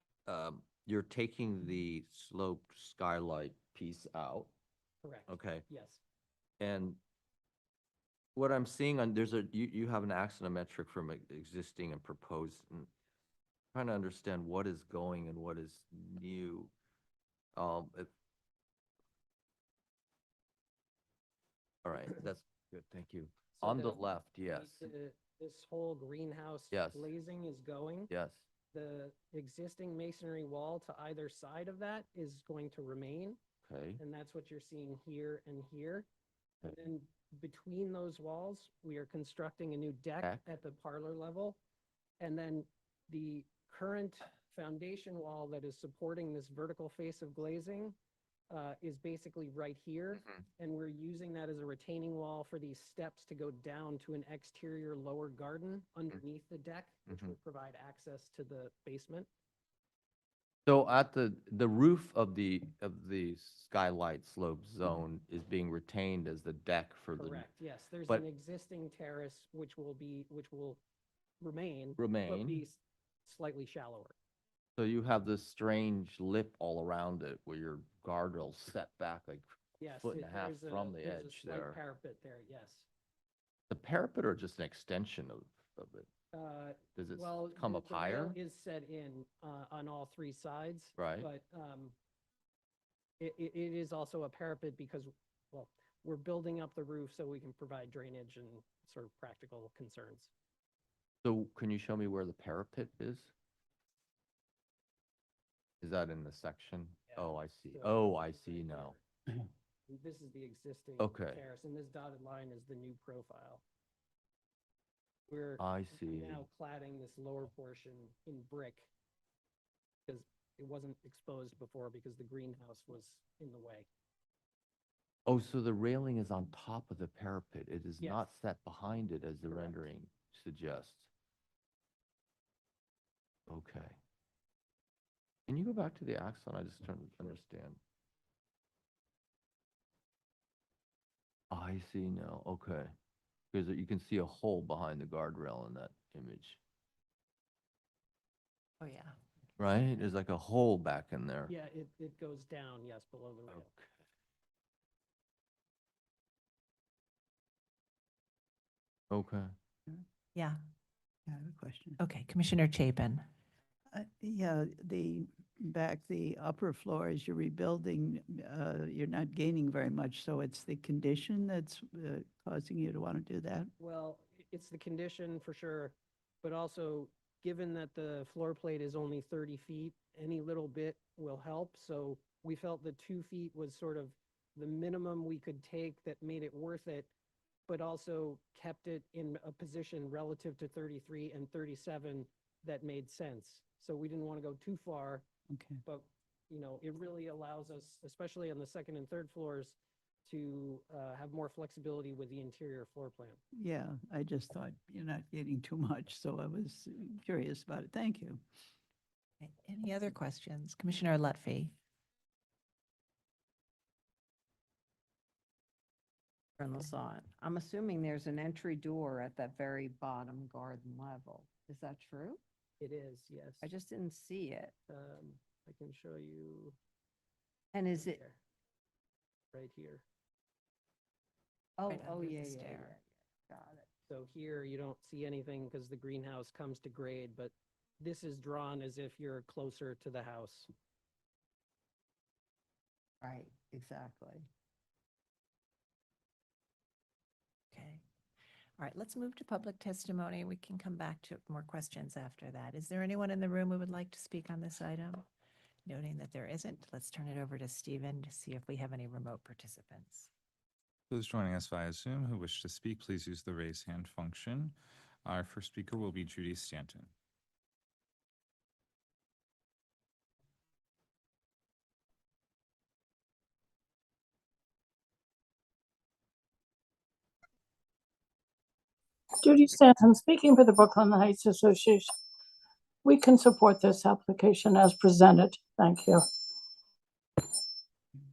um, you're taking the sloped skylight piece out, Correct, okay? yes. And what I'm seeing on, there's a, you, you have an axonometric from e- existing and proposed. and Trying to understand what is going and what is new. Um, it- All right, that's good, thank you. So On the the- left, yes, the- This whole greenhouse Yes. glazing is going. yes, The existing masonry wall to either side of that is going to remain, okay, and that's what you're seeing here and here. And Mm-hmm. Okay. then between those walls, we are constructing a new deck Deck. at the parlor level. And then the current foundation wall that is supporting this vertical face of glazing uh, is basically right here. and we're using that as a retaining wall for these steps to go down to an exterior lower garden underneath the deck, which Mhm. will provide access to the basement. So at the, the roof of the, of the skylight slope zone is being retained as the deck for the Correct, yes, there's but- an existing terrace which will be, which will remain, but be remain. s- slightly shallower. So you have this strange lip all around it where your guardrail's set back, like Yes. Foot and it- a half there's from the there's a edge slight there. Parapet there, yes. the parapet or just an extension of, of it? Uh, Does it s- Well. come the- up the rail higher? Is set in uh, on all three sides. Right. But um, it, it it is also a parapet because, well, we're building up the roof so we can provide drainage and sort of practical concerns. So can you show me where the parapet is? Is that in the section? Yeah, Oh, I see. So Oh, I it's right see now. there. And This is the existing Okay. terrace, and this dotted line is the new profile. We're I see. now cladding this lower portion in brick because it wasn't exposed before because the greenhouse was in the way. Oh, so the railing is on top of the parapet. It is Yes. not set behind it as the Correct. rendering suggests. Okay. Can you go back to the axon? I just don't understand. I see now, okay. Because you can see a hole behind the guardrail in that image, Oh, yeah. right? There's like a hole back in there. Yeah, it, it goes down, yes, below the rail. Okay. Okay. Yeah. I have a question. Okay, Commissioner Chapin. Uh, Yeah, the, back the upper floors, you're rebuilding, uh, you're not gaining very much, so it's the condition that's uh, causing you to want to do that? Well, i- it's the condition for sure, but also, given that the floor plate is only thirty feet, any little bit will help, so we felt the two feet was sort of the minimum we could take that made it worth it, but also kept it in a position relative to thirty-three and thirty-seven that made sense. So we didn't want to go too far, Okay. but, you know, it really allows us, especially on the second and third floors, to uh, have more flexibility with the interior floor plan. Yeah, I just thought you're not gaining too much, so I was curious about it. Thank you. Okay, Any other questions? Commissioner Lutfi. From the side. I'm assuming there's an entry door at that very bottom garden level. Is that true? It is, yes. I just didn't see it. um, I can show you. And is right it, there. Right here. oh, Right oh, under the yeah, yeah, yeah, stair. yeah. Got it. So here you don't see anything because the greenhouse comes to grade, but this is drawn as if you're closer to the house. Right, exactly. Okay. All right, let's move to public testimony. We can come back to more questions after that. Is there anyone in the room who would like to speak on this item? Noting that there isn't, let's turn it over to Stephen to see if we have any remote participants. Those joining us via Zoom who wish to speak, please use the raise hand function. Our first speaker will be Judy Stanton. Judy Stanton, speaking for the Brooklyn Heights Association. We can support this application as presented. Thank you.